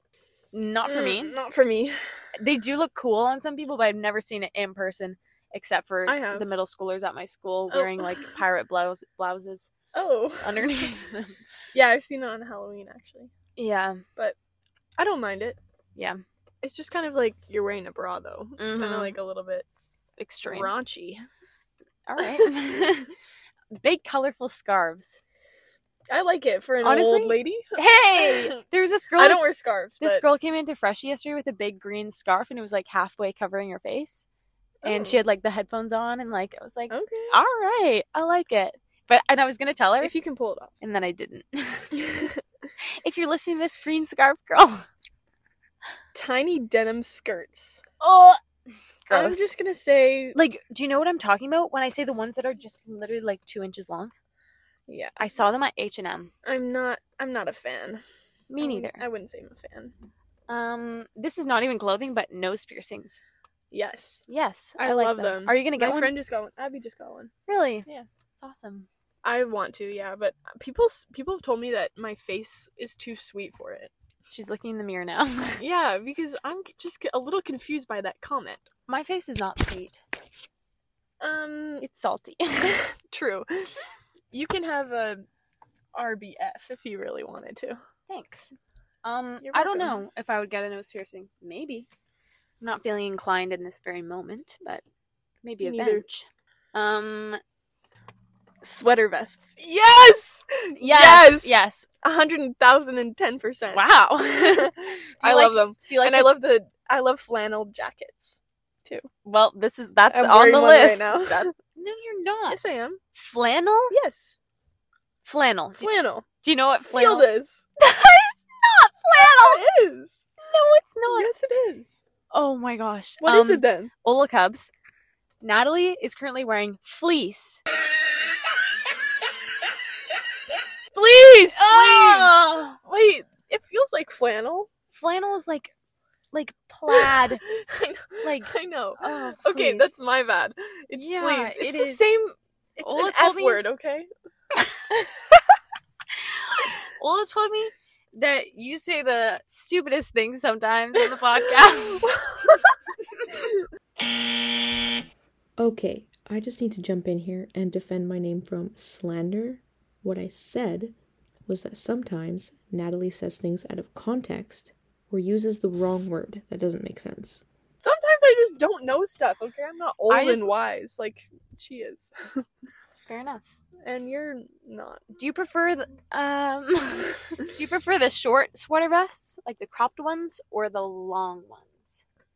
not for me. Mm, Not for me. they do look cool on some people, but I've never seen it in person except for I have. the middle schoolers at my school Oh. wearing like pirate blouse blouses Oh. underneath. them. yeah, I've seen it on Halloween actually. yeah, I don't mind it. yeah, It's just kind of like you're wearing a bra though. It's kind Mhm. of like a little bit extreme. raunchy. All right, big colorful scarves. I like it for an Honestly, old lady. Hey, there's this girl. I don't wear scarves, this but girl came into Fresh yesterday with a big green scarf, and it was like halfway covering her face, Oh. and she had like the headphones on, and like I was like, okay. all right, I like it. But and I was gonna tell her, If you can pull it off. and then I didn't. if you're listening to this, green scarf girl. Tiny denim skirts. Oh, I'm gross. just gonna say Like, do you know what I'm talking about when I say the ones that are just literally like two inches long? Yeah. I saw them at H and M. I'm not I'm not a fan. I Me wouldn't- neither. Um, I wouldn't say I'm a fan. Um, this is not even clothing, but nose piercings. Yes. Yes, I I, like love them. them. Are you gonna get My one? friend just got one. Abby just got one. Really? Yeah. it's awesome. I want to, yeah, but people s- people have told me that my face is too sweet for it. She's looking in the mirror now. Yeah, because I'm c- just c- a little confused by that comment. My face is not sweet. Um, It's salty. true. You can have a RBF if you really wanted to. Thanks. Um, You're I don't welcome. know if I would get a nose piercing. Maybe. I'm not feeling inclined in this very moment, but maybe Me a neither. bench. Um, Sweater vests. Yes. yes, yes. Yes! A hundred thousand and ten percent. Wow. I you like- love them, Do you like? and I the- love the I love flannel jackets. well, this is that's I'm on wearing the one right list. now. That- no, you're not. Yes, I am. Flannel. Yes, Flannel. Do, flannel. do you know what Feel flannel? this. flannel. It is. No, it's not. Yes, it is. Oh my gosh. What is it then? Ola Cubs. Natalie is currently wearing fleece. Please, Oh! Wait, it feels like flannel. Flannel is like, like plaid. I know. Like- I know. Oh, okay, please. that's my bad. It's Yeah, please. It's it the is. same. It's Ola an told F me- word. Okay. Ola told me that you say the stupidest things sometimes on the podcast. Okay, I just need to jump in here and defend my name from slander. What I said was that sometimes Natalie says things out of context or uses the wrong word that doesn't make sense. Sometimes I just don't know stuff. Okay, I'm not old I just- and wise like she is, Fair enough. and you're not. Do you prefer the um? do you prefer the short sweater vests, like the cropped ones, or the long ones?